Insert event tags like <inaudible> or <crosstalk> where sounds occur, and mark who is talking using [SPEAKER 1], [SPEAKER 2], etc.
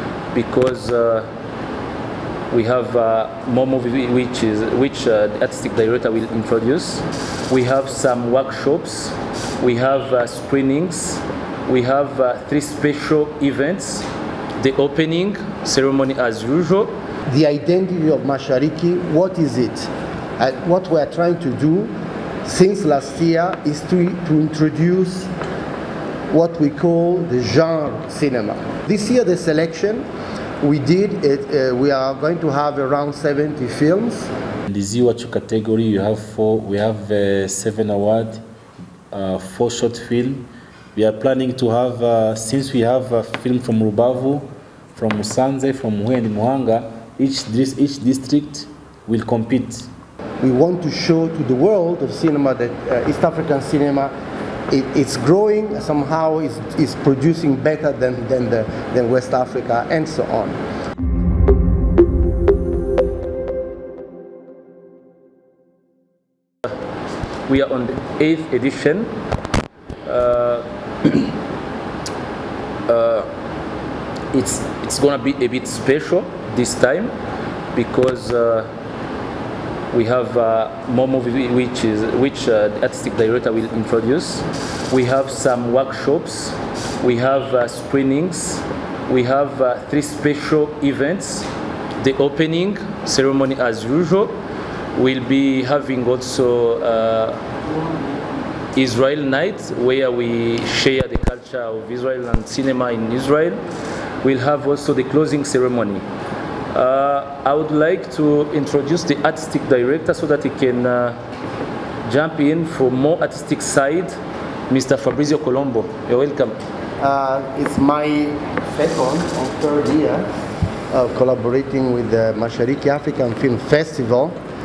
[SPEAKER 1] because uh, we have uh, more movie which is which uh, the artistic director will introduce. We have some workshops, we have uh, screenings, we have uh, three special events. The opening ceremony as usual.
[SPEAKER 2] The identity of Mashariki, what is it? Uh, what we are trying to do since last year is to, to introduce what we call the genre cinema. This year the selection we did it, uh, we are going to have around 70 films.
[SPEAKER 3] In the Ziwachu category, you have four. We have uh, seven awards, uh, four short film. We are planning to have, uh, since we have a film from Rubavu, from Musanze, from Huye and Muhanga, each, each district will compete.
[SPEAKER 2] We want to show to the world of cinema that uh, East African cinema it, it's growing somehow it's, is producing better than than, the, than West Africa and so on.
[SPEAKER 1] We are on the eighth edition. Uh, <clears throat> uh, it's it's gonna be a bit special this time because uh, we have uh, more movie which is which uh, artistic director will introduce. We have some workshops, we have uh, screenings, we have uh, three special events. The opening ceremony as usual. We'll be having also uh, Israel Night, where we share the culture of Israel and cinema in Israel. We'll have also the closing ceremony. Uh, I would like to introduce the artistic director so that he can uh, jump in for more artistic side. Mr. Fabrizio Colombo, you're welcome.
[SPEAKER 2] Uh, it's my second or third year of collaborating with the Mashariki African Film Festival.